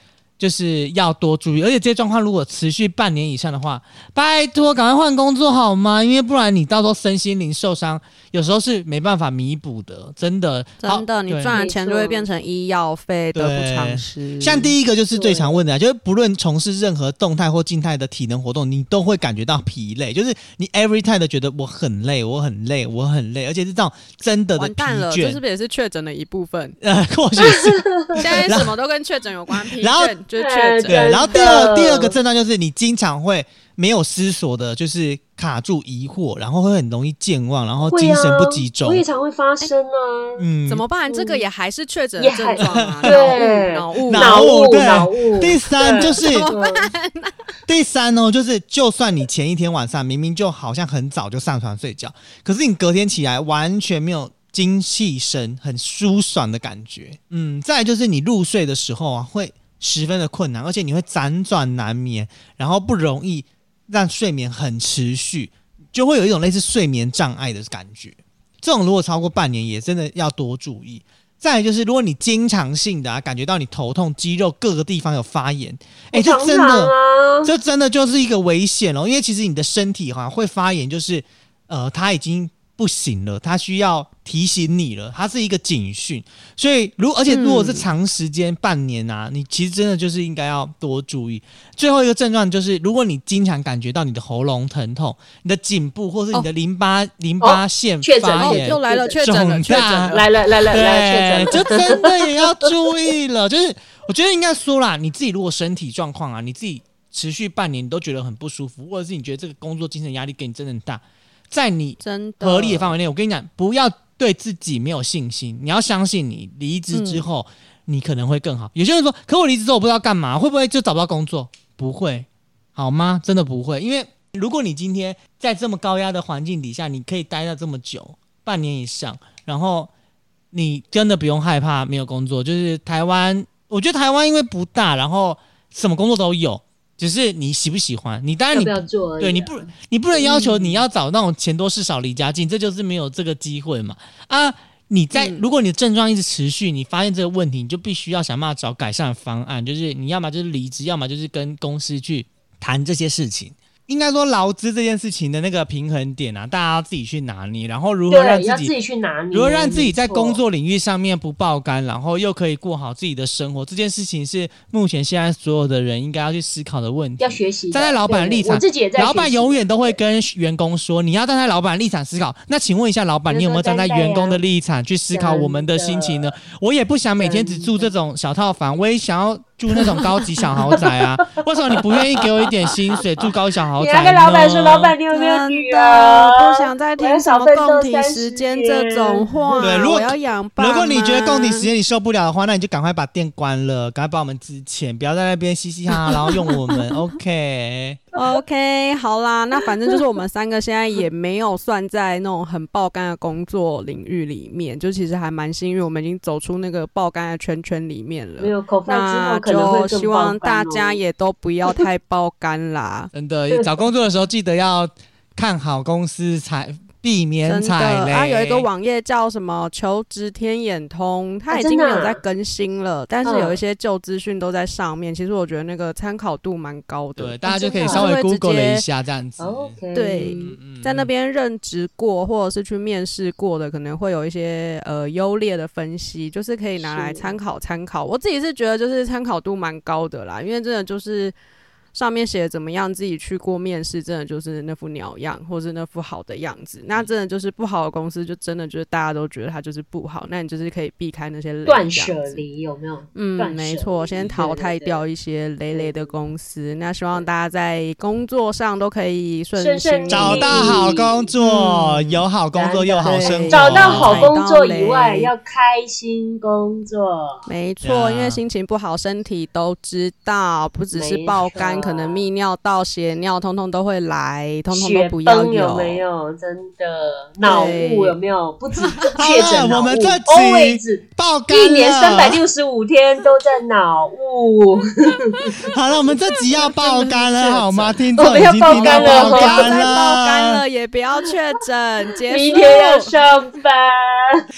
就是要多注意，而且这些状况如果持续半年以上的话，拜托赶快换工作好吗？因为不然你到时候身心灵受伤，有时候是没办法弥补的，真的。真的，你赚的钱就会变成医药费，得不偿失。像第一个就是最常问的，就是不论从事任何动态或静态的体能活动，你都会感觉到疲累，就是你 every time 都觉得我很累，我很累，我很累，而且是这种真的的疲倦。这是不是也是确诊的一部分？呃，或许是。现在什么都跟确诊有关，疲倦。就确诊，然后第二第二个症状就是你经常会没有思索的，就是卡住疑惑，然后会很容易健忘，然后精神不集中，也常会发生啊。嗯，怎么办？这个也还是确诊的症状啊。对，脑雾，脑雾，脑雾。第三就是第三哦，就是就算你前一天晚上明明就好像很早就上床睡觉，可是你隔天起来完全没有。精气神很舒爽的感觉，嗯，再就是你入睡的时候啊，会十分的困难，而且你会辗转难眠，然后不容易让睡眠很持续，就会有一种类似睡眠障碍的感觉。这种如果超过半年，也真的要多注意。再就是，如果你经常性的啊，感觉到你头痛、肌肉各个地方有发炎，哎，这真的，这真的就是一个危险哦。因为其实你的身体哈会发炎，就是呃，它已经。不行了，他需要提醒你了，它是一个警讯。所以，如而且如果是长时间半年啊，你其实真的就是应该要多注意。最后一个症状就是，如果你经常感觉到你的喉咙疼痛、你的颈部或是你的淋巴淋巴腺发炎，又来了，确诊了，确诊了，来了，来了，来了，就真的也要注意了。就是我觉得应该说啦，你自己如果身体状况啊，你自己持续半年你都觉得很不舒服，或者是你觉得这个工作精神压力给你真的很大。在你合理的范围内，我跟你讲，不要对自己没有信心。你要相信，你离职之后，你可能会更好。有些人说，可我离职之后我不知道干嘛，会不会就找不到工作？不会，好吗？真的不会。因为如果你今天在这么高压的环境底下，你可以待到这么久，半年以上，然后你真的不用害怕没有工作。就是台湾，我觉得台湾因为不大，然后什么工作都有。只是你喜不喜欢？你当然你对你不你不能要求你要找那种钱多事少离家近，这就是没有这个机会嘛啊！你在如果你的症状一直持续，你发现这个问题，你就必须要想办法找改善方案，就是你要么就是离职，要么就是跟公司去谈这些事情。应该说劳资这件事情的那个平衡点啊，大家要自己去拿捏，然后如何让自己去拿捏，如何让自己在工作领域上面不爆肝，然后又可以过好自己的生活，这件事情是目前现在所有的人应该要去思考的问题。要学习站在老板的立场，自己也在。老板永远都会跟员工说，你要站在老板立场思考。那请问一下，老板，你有没有站在员工的立场去思考我们的心情呢？我也不想每天只住这种小套房，我也想要。住那种高级小豪宅啊？为什么你不愿意给我一点薪水住高小豪宅呢？跟老板说，老板你有没有女儿？不想再听什么共体时间这种话。对，如果要养如果你觉得共体时间你受不了的话，那你就赶快把店关了，赶快把我们支钱，不要在那边嘻嘻哈哈，然后用我们。OK。OK，好啦，那反正就是我们三个现在也没有算在那种很爆肝的工作领域里面，就其实还蛮幸运，我们已经走出那个爆肝的圈圈里面了。没有口饭之后，可能就希望大家也都不要太爆肝啦。真的，找工作的时候记得要看好公司才。避免踩雷。啊，有一个网页叫什么“求职天眼通”，它已经没有在更新了，但是有一些旧资讯都在上面。其实我觉得那个参考度蛮高的，对，大家就可以稍微 Google 了一下这样子。对，在那边任职过或者是去面试过的，可能会有一些呃优劣的分析，就是可以拿来参考参考。我自己是觉得就是参考度蛮高的啦，因为真的就是。上面写的怎么样？自己去过面试，真的就是那副鸟样，或是那副好的样子。那真的就是不好的公司，就真的就是大家都觉得它就是不好。那你就是可以避开那些断舍离，有没有？嗯，没错，先淘汰掉一些累累的公司。那希望大家在工作上都可以顺顺找到好工作，有好工作又好生活。找到好工作以外，要开心工作。没错，因为心情不好，身体都知道，不只是爆肝。可能泌尿道、血尿，通通都会来，通通都不要有。有没有？真的脑雾有没有？不止 确诊我们这集爆肝一年三百六十五天都在脑雾。好了，我们这集要爆肝了，好吗？听众已经爆肝了，爆肝了，也不要确诊。明天要上班。